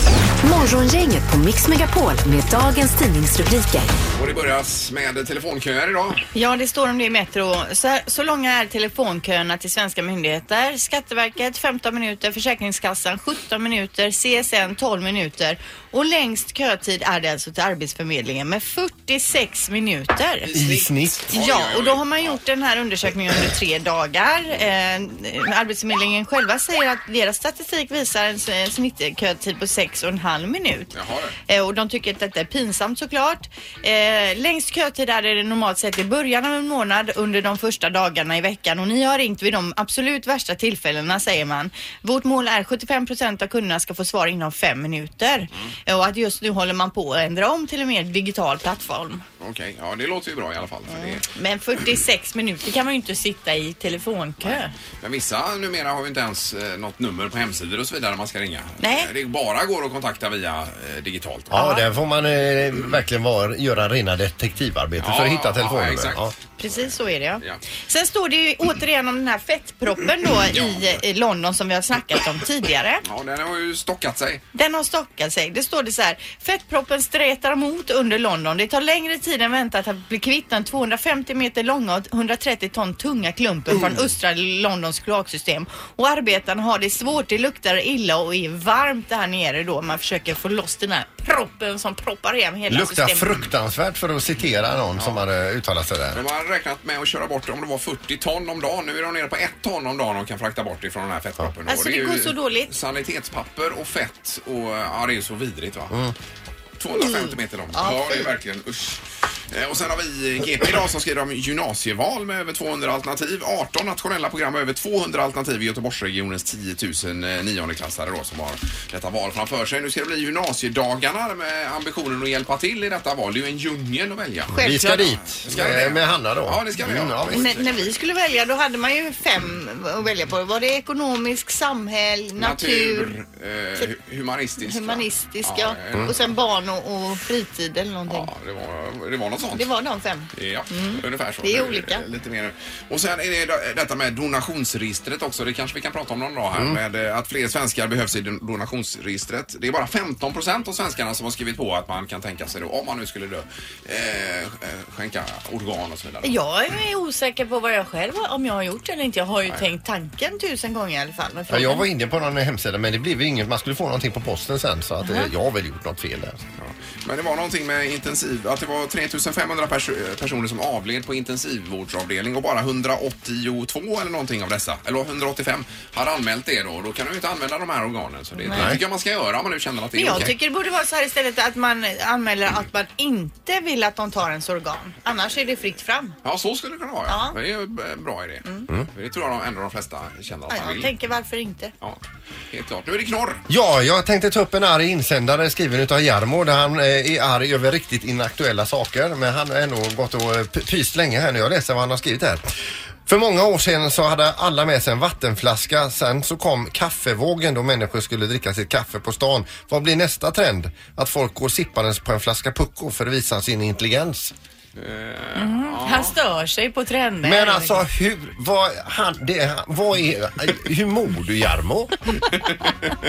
Morgongänget på Mix Megapol med dagens tidningsrubriker. Och det börjas med telefonköer idag. Ja, det står om det i Metro. Så, här, så långa är telefonköerna till svenska myndigheter. Skatteverket 15 minuter, Försäkringskassan 17 minuter, CSN 12 minuter. Och längst kötid är det alltså till Arbetsförmedlingen med 46 minuter. I snitt. Oj, Ja, oj, oj. och då har man gjort den här undersökningen under tre dagar. Eh, Arbetsförmedlingen själva säger att deras statistik visar en s- en snittkötid på sex och en halv minut. Jaha. Eh, och de tycker att detta är pinsamt såklart. Eh, längst kötid är det normalt sett i början av en månad under de första dagarna i veckan och ni har ringt vid de absolut värsta tillfällena säger man. Vårt mål är 75 procent av kunderna ska få svar inom fem minuter. Eh, och att just nu håller man på att ändra om till en mer digital plattform. Okej, ja det låter ju bra i alla fall. För det, Men 46 minuter kan man ju inte sitta i telefonkö. men vissa numera har ju inte ens eh, något nummer på hemsidor och så vidare man ska ringa. Nej. Eh, Det bara går att kontakta via eh, digitalt. Ja, där får man eh, verkligen vara, göra rena detektivarbete för att hitta Ja, telefonnummer. exakt. Ja. Precis så är det ja. Ja. Sen står det ju återigen om den här fettproppen då i, i London som vi har snackat om tidigare. Ja, den har ju stockat sig. Den har stockat sig. Det står det så här. Fettproppen stretar mot under London. Det tar längre tid än väntat att bli kvitt den 250 meter långa och 130 ton tunga klumpen från östra Londons kloaksystem. Och arbetarna har det svårt. Det luktar illa och är varmt där nere då. Man försöker få loss den här proppen som proppar igen hela Luktar systemet. fruktansvärt för att citera någon som hade uttalat sig där. De har räknat med att köra bort om det var 40 ton om dagen. Nu är de nere på 1 ton om dagen de kan frakta bort ifrån den här fettproppen. Och Alltså, det är ju går så dåligt. Sanitetspapper och fett och ja, det är ju så vidrigt va. 250 meter långt. Ja, det är verkligen usch. Eh, Och sen har vi GP idag som skriver om gymnasieval med över 200 alternativ. 18 nationella program och över 200 alternativ i Göteborgsregionens 10 000 eh, niondeklassare då som har detta val framför sig. Nu ska det bli gymnasiedagarna med ambitionen att hjälpa till i detta val. Det är ju en djungel att välja. Vi ska Självklart. dit Ska vi det? eh, med Hanna då. Ja, det ska vi göra. Mm, ja, visst. När, när vi skulle välja då hade man ju fem att välja på. Var det ekonomisk, samhäll, natur, typ eh, hu- humanistisk. va? humanistiska Ja, eh, och sen barn och, och fritid eller någonting. ja det, var, det var något sånt. Det var de fem. Ja, ungefär så. Det är Nu- olika. Lite mer. Och sen är det d- detta med donationsregistret också. Det kanske vi kan prata om någon dag här med eh, att fler svenskar behövs i don- donationsregistret. Det är bara 15 procent av svenskarna som har skrivit på att man kan tänka sig då, om man nu skulle dö, eh, eh, skänka organ och så vidare. Jag är osäker på vad jag själv har- om jag har gjort eller inte. Jag har ju tänkt tanken tusen gånger i alla fall. men Ja, jag frågan- var inne på någon hemsida men det blev ju inget. Man skulle få någonting på posten sen så att eh, jag har väl gjort något fel där. Ja. Men det var någonting med intensiv, att det var 3500 pers personer som avled på intensivvårdsavdelning och bara 182 eller någonting av dessa, eller 185, har anmält det då. Då kan du ju inte använda de här organen. Så det, det tycker jag man ska göra om man nu känner att det Men är jag okej. tycker det borde vara så här istället att man anmäler att man inte vill att de tar ens organ. Annars är det fritt fram. Ja, så skulle det kunna vara. Ja. Ja. Mm. Det är ju b- bra idé. För Det tror jag de- ändå de flesta känner Ja, att man jag vill. tänker varför inte? Ja, helt klart. Nu är det knorr. Ja, jag tänkte ta upp en arg insändare skriven utav Jarmo där han eh, är arg över riktigt inaktuella saker. Men han har ändå gått och eh, p- pyst länge här nu. Jag läser vad han har skrivit här. För många år sedan så hade alla med sig en vattenflaska. Sen så kom kaffevågen då människor skulle dricka sitt kaffe på stan. Vad blir nästa trend? Att folk går sippandes på en flaska Pucko för att visa sin intelligens. Eh, Han stör sig på trender. Men alltså hur, vad, han, det, vad är, hur mår du Jarmo?